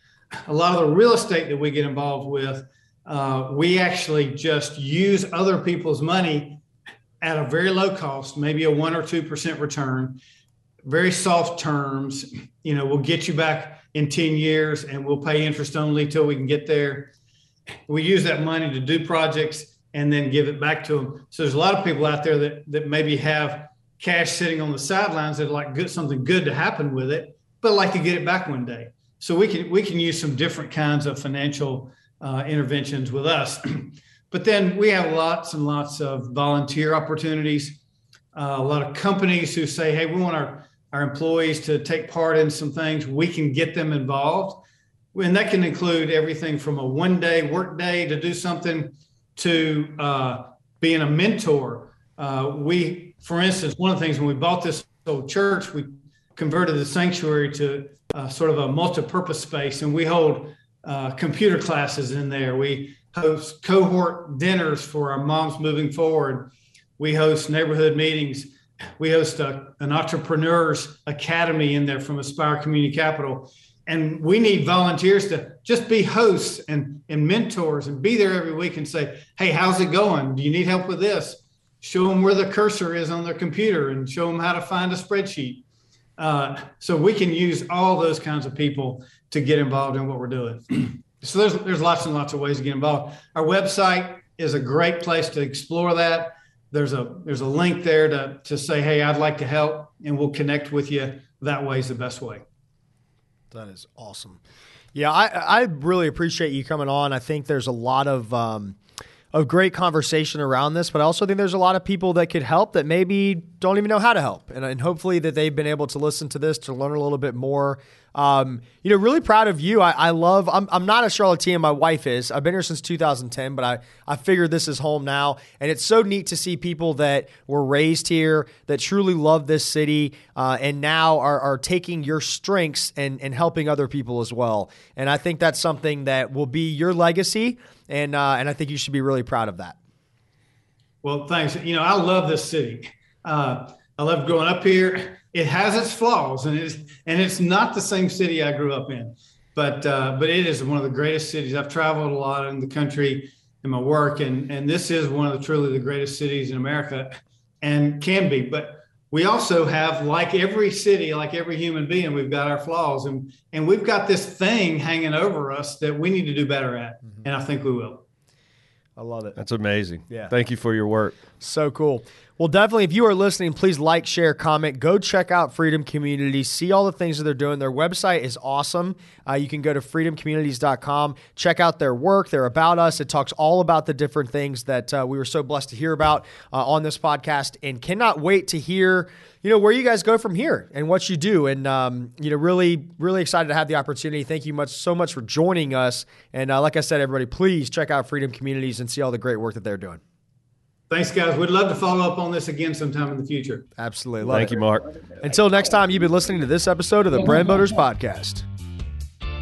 A lot of the real estate that we get involved with, uh, we actually just use other people's money at a very low cost, maybe a one or two percent return, very soft terms. You know, we'll get you back in 10 years and we'll pay interest only till we can get there. We use that money to do projects and then give it back to them. So there's a lot of people out there that that maybe have cash sitting on the sidelines that like good something good to happen with it, but like to get it back one day. So we can we can use some different kinds of financial uh, interventions with us. but then we have lots and lots of volunteer opportunities. Uh, a lot of companies who say, "Hey, we want our our employees to take part in some things." We can get them involved, and that can include everything from a one day work day to do something to uh, being a mentor. Uh, we, for instance, one of the things when we bought this old church, we converted the sanctuary to uh, sort of a multi-purpose space, and we hold uh, computer classes in there. We host cohort dinners for our moms moving forward. We host neighborhood meetings. We host a, an entrepreneurs academy in there from Aspire Community Capital. And we need volunteers to just be hosts and, and mentors and be there every week and say hey how's it going? Do you need help with this? Show them where the cursor is on their computer and show them how to find a spreadsheet. Uh, so we can use all those kinds of people to get involved in what we're doing so there's there's lots and lots of ways to get involved our website is a great place to explore that there's a there's a link there to, to say hey i'd like to help and we'll connect with you that way is the best way that is awesome. Yeah, I, I really appreciate you coming on. I think there's a lot of um, of great conversation around this, but I also think there's a lot of people that could help that maybe don't even know how to help, and, and hopefully that they've been able to listen to this to learn a little bit more um, you know, really proud of you. I, I love. I'm, I'm not a Charlottean. My wife is. I've been here since 2010, but I I figured this is home now, and it's so neat to see people that were raised here that truly love this city, uh, and now are, are taking your strengths and and helping other people as well. And I think that's something that will be your legacy, and uh, and I think you should be really proud of that. Well, thanks. You know, I love this city. Uh, I love growing up here it has its flaws and it's and it's not the same city I grew up in, but uh, but it is one of the greatest cities. I've traveled a lot in the country in my work, and and this is one of the truly the greatest cities in America, and can be. But we also have, like every city, like every human being, we've got our flaws, and and we've got this thing hanging over us that we need to do better at, mm-hmm. and I think we will. I love it. That's amazing. Yeah. Thank you for your work. So cool. Well, definitely, if you are listening, please like, share, comment. Go check out Freedom Communities. See all the things that they're doing. Their website is awesome. Uh, you can go to freedomcommunities.com, check out their work, their About Us. It talks all about the different things that uh, we were so blessed to hear about uh, on this podcast and cannot wait to hear you know where you guys go from here and what you do and um, you know really really excited to have the opportunity thank you much so much for joining us and uh, like i said everybody please check out freedom communities and see all the great work that they're doing Thanks, guys. We'd love to follow up on this again sometime in the future. Absolutely. Love Thank it. you, Mark. Until next time, you've been listening to this episode of the Brand Builders Podcast.